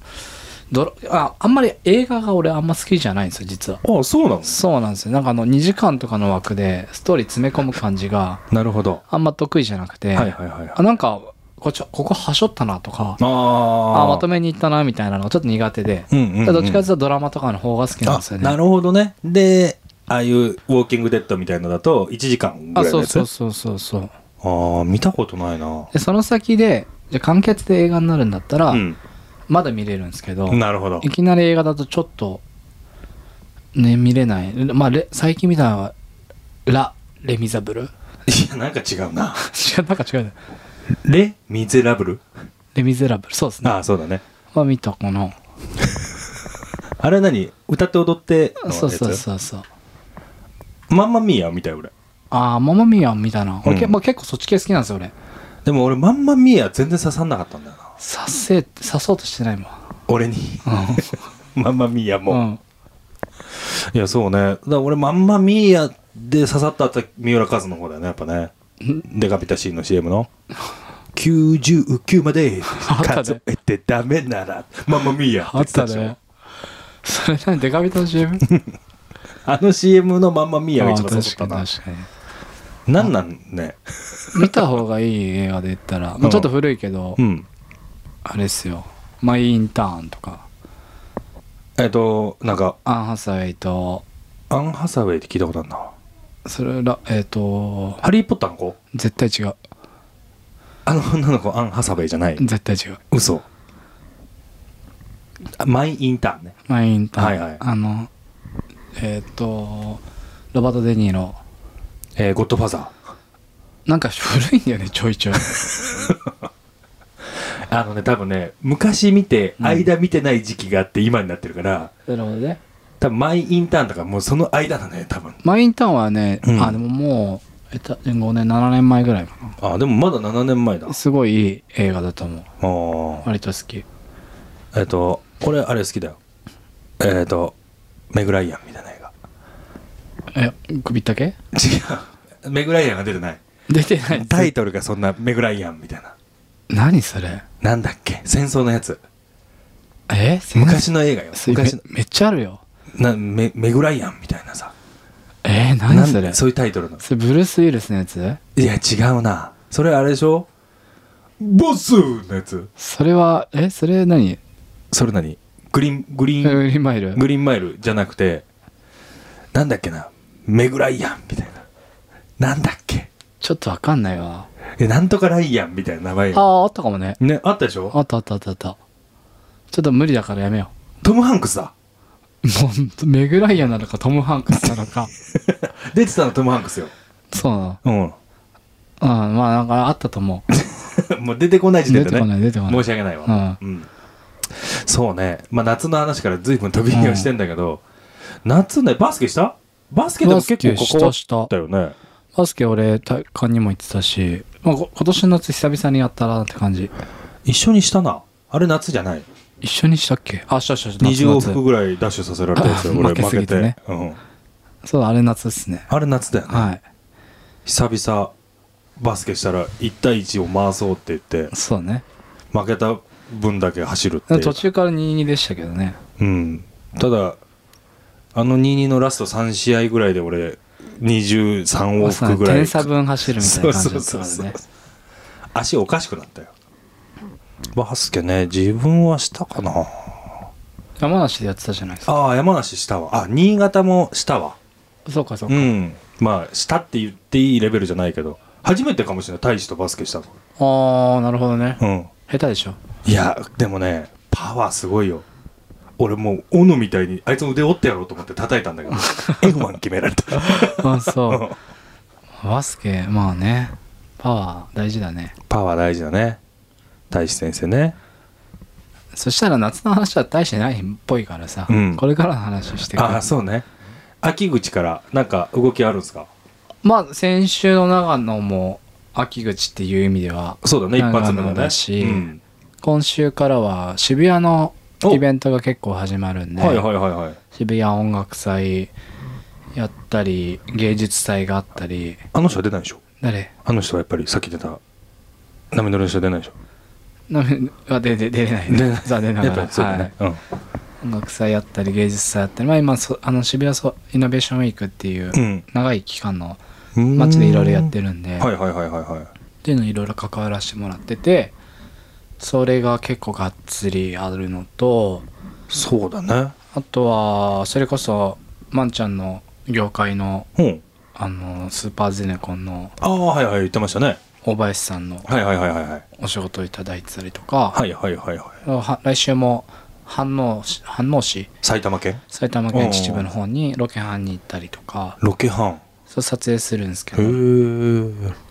ドラああんまり映画が俺あんま好きじゃないんですよ実はあそうなのそうなんですよなんかあの2時間とかの枠でストーリー詰め込む感じがなるほどあんま得意じゃなくはて、いはいはいはいあなんかこっちここはしょったなとかあああまとめに行ったなみたいなのがちょっと苦手で、うんうんうんだからどっちかというとドラマとかの方が好きなんですよねあなるほどねでああいうウォーキングデッドみたいのだと1時間ぐあらいのそうやつそうそうそうそうああ見たことないなでその先でじゃあ完結で映画になるんだったら、うんまだ見れるんですけどなるほどいきなり映画だとちょっとね見れないまあレ最近見たのは「ラ・レ・ミザブル」 いやなんか違うな違うなんか違うねレ・ミゼラブルレ・ミゼラブルそうですねああそうだねは見たかなあれは何歌って踊ってのやつそうそうそうそうマンマミーア見たよ俺ああママミヤ見たな俺、けうんまあ、結構そっち系好きなんですよ俺でも俺マンマミーア全然刺さんなかったんだよなさせ刺そうとしてないもん俺 にマンマミーアも、うんいやそうねだから俺マンマミーアで刺さったって三浦和の方だよねやっぱねデカピタシーの CM の99まであったね数えてダメならマンマミーアあって言たてでしょね。それ何デカビタの CM? あの CM のマンマミーアが一番刺さ確ったかにな確かに。なんなんね見た方がいい映画で言ったら、うまんあ、ちょっと古いけど、うんあれっすよ。マイ・インターンとか、えっとなんかアン・ハサウェイと、アン・ハサウェイって聞いたことあるなそれら、えっ、と、ハリー・ポッターの子絶対違う。あの女の子アン・ハサウェイじゃない絶対違う。嘘あマイ・インターンねマイ・インターン。はいはいあの、えっ、と、ロバート・デ・ニーロ。えーゴッドファザなんか古いんだよね、ちょ いちょい。ー あのね多分ね昔見てうん間見てない時期があって今になってるから、なるほどね。多分マイ・インターンとかもうその間だね多分マイ・インターンはね、うんあ、でももう、えっと、5年、7年前ぐらいかあでもまだ7年前だな。すごいいい映画だと思う。あ割と好き。えっと俺あれ好きだよえっとメグ・ライアンみたいな映画え、首ったけ違うメグ・ライアンが出てない出てない。タイトルがそんなメグ・ライアンみたいな何それなんだっけ戦争のやつえ戦争昔の映画よそれ昔のめめっちゃあるよ。なメメグライアンみたいなさえー、何そなれんそういうタイトルのそれブルース・ウィルスのやついや違うなそれあれでしょボスのやつそれは、え、それ何それ何グリーングリーンウリマイルグリーンマイルじゃなくてなんだっけなメグライアンみたいななんだっけちょっとわかんないわ。えなんとかライアンみたいな名前ああ、あったかもね。ねあったでしょあったあったあったあった。ちょっと無理だからやめよトム・ハンクスだう。もう、メグライアンなのかトム・ハンクスな のか。出てたのトム・ハンクスよそうなの。うんうん、まあなんかあったと思う。もう出てこない時点でね出てこない出てこない申し訳ないわ、うんそうねまあ夏の話から随分飛び火をしてんだけど、夏ねバスケしたバスケでも結構バスケここしたしたあったよねバスケ俺、体育館にも行ってたし、まあ、こ今年の夏久々にやったなって感じ。一緒にしたなあれ夏じゃない一緒にしたっけあ、したしたした。夏20往夏復ぐらいダッシュさせられたんですよあ俺負負けけてすぎてねうん、そうだ、あれ夏っすね。あれ夏だよね、はい。久々バスケしたら1対1を回そうって言ってそうね。負けた分だけ走るっていう途中から22でしたけどね。うん、ただあの22のラスト3試合ぐらいで俺23往復ぐらい点差分走るみたいそうな感じそだうったそうからそうね。足おかしくなったよバスケね自分はしたかな山梨でやってたじゃないですか。ああ山梨したわあ新潟もしたわそうかそううか。んまあしたって言っていいレベルじゃないけど初めてかもしれない大使とバスケしたのああ、なるほどね。うん下手でしょ。いやでもねパワーすごいよ俺もう斧みたいにあいつの腕折ってやろうと思って叩いたんだけ ど F1 決められたあそう。バスケ、まあね。パワー大事だね パワー大事だね大志先生ねそしたら夏の話は大してないっぽいからさ、うんこれからの話してくれああそうね秋口からなんか動きあるんですかまあ先週の長野も秋口っていう意味ではそうだね一発目の長野ねだしうん今週からは渋谷のおイベントが結構始まるんで、はいはいはいはい渋谷音楽祭やったり芸術祭があったりあの人は出ないでしょ誰あの人はやっぱりさっき出た波乗りの人は出ないでしょ なあ出出出れない出れ ねない残念なやっがぱら、りそうだはいね、音楽祭やったり芸術祭やったり、まあ、今そあの渋谷そイノベーションウィークっていううん長い期間のうん街でいろいろやってるんで、はいはいはいはいはいっていうのいろいろ関わらせてもらっててそれが結構がっつりあるのとそうだねあとはそれこそまんちゃんの業界のうんあのスーパーゼネコンのああはいはい言ってましたね大林さんのはいはいはいはいはいお仕事をいただいてたりとか、はいはいはいはいは来週も飯能市飯能市埼玉県埼玉県秩父の方にロケハンに行ったりとかロケハンそう撮影するんですけへどえ